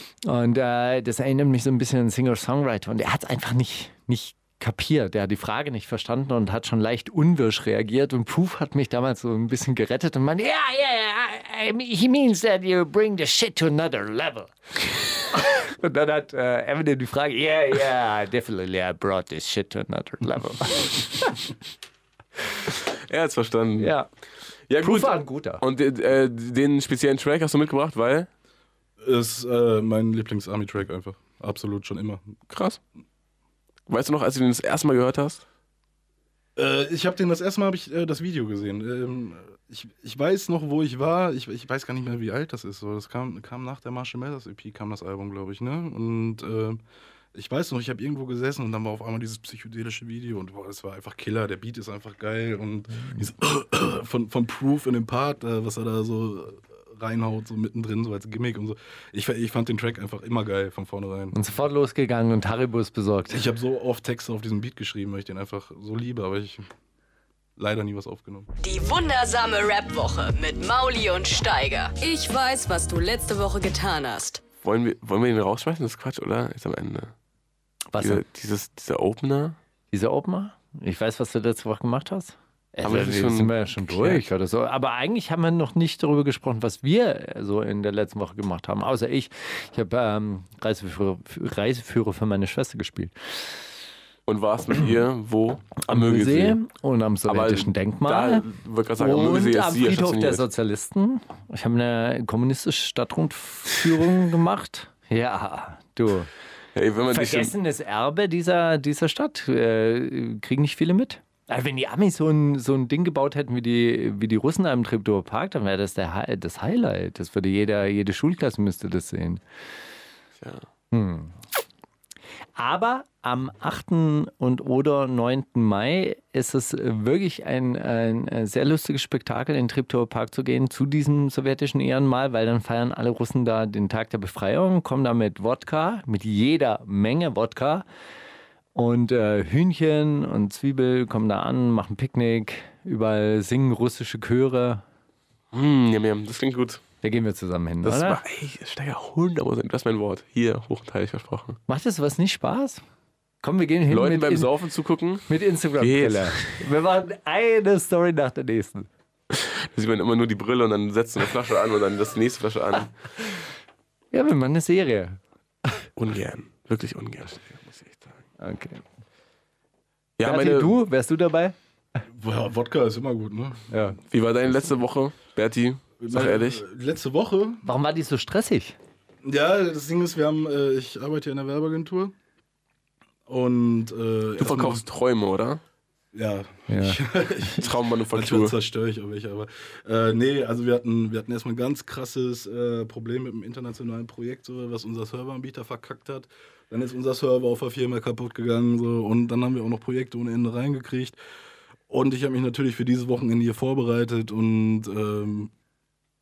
Und äh, das erinnert mich so ein bisschen an Singer-Songwriter. Und er hat es einfach nicht, nicht kapiert. Er hat die Frage nicht verstanden und hat schon leicht unwirsch reagiert. Und Proof hat mich damals so ein bisschen gerettet und meinte, ja, ja, ja, I- I- he means that you bring the shit to another level. Und dann hat äh, Eminem die Frage, yeah, yeah, definitely I brought this shit to another level. Er hat's verstanden. ja, ja Proof gut. war ein guter. Und äh, den speziellen Track hast du mitgebracht, weil. Ist äh, mein Lieblings-Army-Track einfach. Absolut, schon immer. Krass. Weißt du noch, als du den das erste Mal gehört hast? Äh, ich habe den das erste Mal hab ich, äh, das Video gesehen. Ähm, ich, ich weiß noch, wo ich war. Ich, ich weiß gar nicht mehr, wie alt das ist. So, das kam, kam nach der Marshall Mathers EP, kam das Album, glaube ich. Ne? Und äh, ich weiß noch, ich habe irgendwo gesessen und dann war auf einmal dieses psychedelische Video und boah, das war einfach Killer. Der Beat ist einfach geil und dieses von, von Proof in dem Part, äh, was er da so reinhaut, so mittendrin, so als Gimmick und so. Ich, fa- ich fand den Track einfach immer geil von vornherein. Und sofort losgegangen und Haribus besorgt. Ich habe so oft Texte auf diesem Beat geschrieben, weil ich den einfach so liebe, aber ich leider nie was aufgenommen. Die wundersame Rap-Woche mit Mauli und Steiger. Ich weiß, was du letzte Woche getan hast. Wollen wir, wollen wir den rausschmeißen? Das ist Quatsch, oder? Ist am Ende. Was Dieser, dieses, dieser Opener. Dieser Opener? Ich weiß, was du letzte Woche gemacht hast. Äh, Aber das ist schon sind wir ja schon geklärt. durch oder so. Aber eigentlich haben wir noch nicht darüber gesprochen, was wir äh, so in der letzten Woche gemacht haben. Außer ich. Ich habe ähm, Reiseführer, Reiseführer für meine Schwester gespielt. Und warst mit ihr wo? Am Müggelsee und am sowjetischen Denkmal. Da wollte gerade sagen, am Müggelsee und ist am sie ja Friedhof der stationiert. Sozialisten. Ich habe eine kommunistische Stadtrundführung gemacht. Ja, du. Ey, wenn man dich im- vergessenes Erbe dieser, dieser Stadt. Äh, kriegen nicht viele mit. Also wenn die Amis so ein, so ein Ding gebaut hätten wie die, wie die Russen am Treptower Park, dann wäre das der, Hi- das Highlight. Das würde jeder, jede Schulklasse müsste das sehen. Tja. Aber am 8. und oder 9. Mai ist es äh, wirklich ein, ein äh, sehr lustiges Spektakel, in den Treptower Park zu gehen, zu diesem sowjetischen Ehrenmal, weil dann feiern alle Russen da den Tag der Befreiung, kommen da mit Wodka, mit jeder Menge Wodka und äh, Hühnchen und Zwiebel kommen da an, machen Picknick, überall singen russische Chöre. Hm, ja, ja, das klingt gut. Da gehen wir zusammen hin, Das oder? war, ey, Steiger, 100%. Das ist mein Wort. Hier, hochteilig versprochen. Macht das was nicht Spaß? Komm, wir gehen hin Leuten mit beim in- Saufen zugucken, Mit Instagram-Killer. Killer. Wir machen eine Story nach der nächsten. da sieht man immer nur die Brille und dann setzt du eine Flasche an und dann das nächste Flasche an. Ja, wir machen eine Serie. Ungern. Wirklich ungern, Steiger, muss ich echt sagen. Okay. Ja, Berti, meine, du, wärst du dabei? Boah, Wodka ist immer gut, ne? Ja. wie war deine letzte Woche, Berti? Sag ehrlich. Äh, Letzte Woche, Warum war die so stressig? ja, das Ding ist, wir haben, äh, ich arbeite ja in der Werbeagentur und äh, Du verkaufst Träume, oder? Ja, manchmal Traummanufaktur. zerstöre ich auch welche, aber äh, nee, also wir hatten, wir hatten erstmal ein ganz krasses äh, Problem mit einem internationalen Projekt, so, was unser Serveranbieter verkackt hat. Dann ist unser Server auf der Firma kaputt gegangen so, und dann haben wir auch noch Projekte ohne Ende reingekriegt. Und ich habe mich natürlich für dieses Wochenende hier vorbereitet und ähm,